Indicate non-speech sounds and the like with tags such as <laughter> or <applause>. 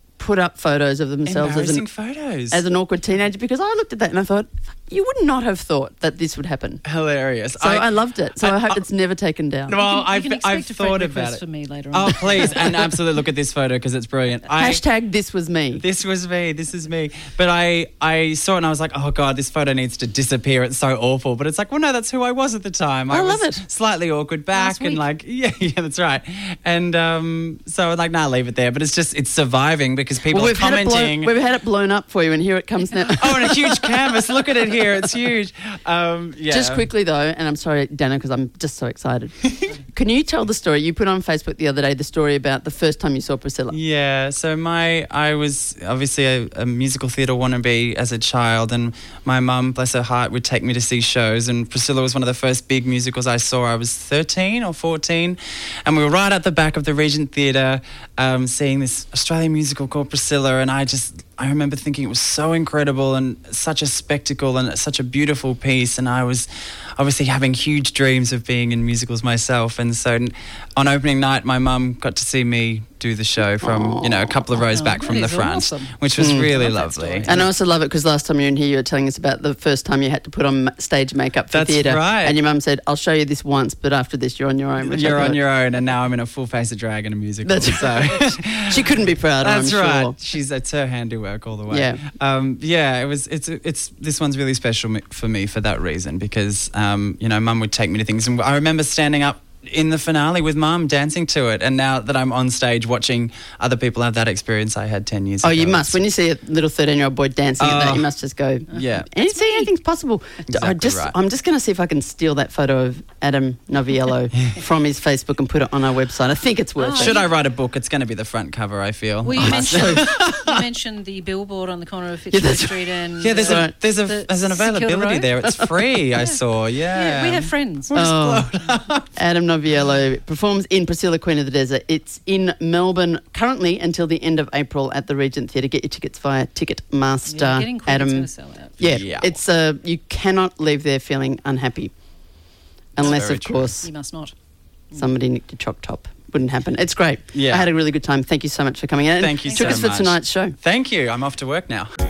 put up photos of themselves as Embarrassing an, photos. as an awkward teenager because I looked at that and I thought, you would not have thought that this would happen. Hilarious. So I, loved it. So I, hope I- it's never taken down. Well, You can- you I've, can expect I've a friend thought about request it. for me later Oh, on. please. And absolutely look at this photo because it's brilliant. I- Hashtag this was me. this was me. This is me. But I, I saw it and I was like, oh God, this photo needs to disappear. It's so awful. But it's like, well, no, that's who I was at the time. I, I love was it. Slightly awkward back Last and week. like, <laughs> yeah, yeah, that's right. And um, so I'm like, nah, leave it there. But it's just, it's surviving because people Well, are we've, had it blown, commenting. we've had it blown up for you, and here it comes <laughs> now. oh, and a huge canvas. Look at it here. It's huge. Um, yeah. Just quickly though, and I'm sorry, Dana, because I'm just so <laughs> excited. Can you tell the story you put on Facebook the other day? The story about the first time you saw Priscilla. Yeah, so my I was obviously a, a musical theatre wannabe as a child, and my mum, bless her heart, would take me to see shows. And Priscilla was one of the first big musicals I saw. I was thirteen or fourteen, and we were right at the back of the Regent Theatre, um, seeing this Australian musical called Priscilla. And I just I remember thinking it was so incredible and such a spectacle and such a beautiful piece. And I was obviously having huge dreams of being in musicals myself. And so n- on opening night, my mum got to see me do the show from, you know, a couple of rows Oh, back that from the is front, awesome. which was really Love that lovely. story. And I also love it because last time you were in here, you were telling us about the first time you had to put on ma- stage makeup for That's theatre. right. And your mum said, "I'll show you this once, but after this, you're on your own." which I You're on thought- your own, and now I'm in a full face of drag in a musical. <laughs> That's so. <laughs> She couldn't be prouder. That's I'm right. Sure. She's that's her handiwork all the way. Yeah. um, yeah. It was. It's. It's. This one's really special m- for me for that reason because um, you know, Mum would take me to things, and I remember standing up in the finale with Mum dancing to it, and now that I'm on stage watching other people have that experience I had ten years Oh, ago. you must. When you see a little thirteen-year-old boy dancing at Oh. that, you must just go, Yeah. And see, anything's possible. D- I Exactly just, right. I'm just going to see if I can steal that photo of Adam Noviello <laughs> from his Facebook and put it on our website. I think it's worth it. Oh, Should I write a book? It's going to be the front cover. I feel. Well, I you must- mentioned, you mentioned the billboard on the corner of Fitzroy that's Street and Oh, <laughs> Yeah, there's uh, a there's a the there's an St Kilda availability Road. there. <laughs> It's free. I saw. Yeah. Yeah, we have friends. Oh. Adam Noviello performs in Priscilla, Queen of the Desert. It's in Melbourne currently until the end of April at the Regent Theatre. Get your tickets via Ticketmaster. Yeah, getting Queen's Adam, gonna sell out. yeah, Yeah. it's uh, you cannot leave there feeling unhappy, unless very of true. course You must not. somebody nicked your chalk top. Wouldn't happen. It's great. Yeah. I had a really good time. Thank you so much for coming in. Thank you Took so us for much. tonight's show. Thank you. I'm off to work now.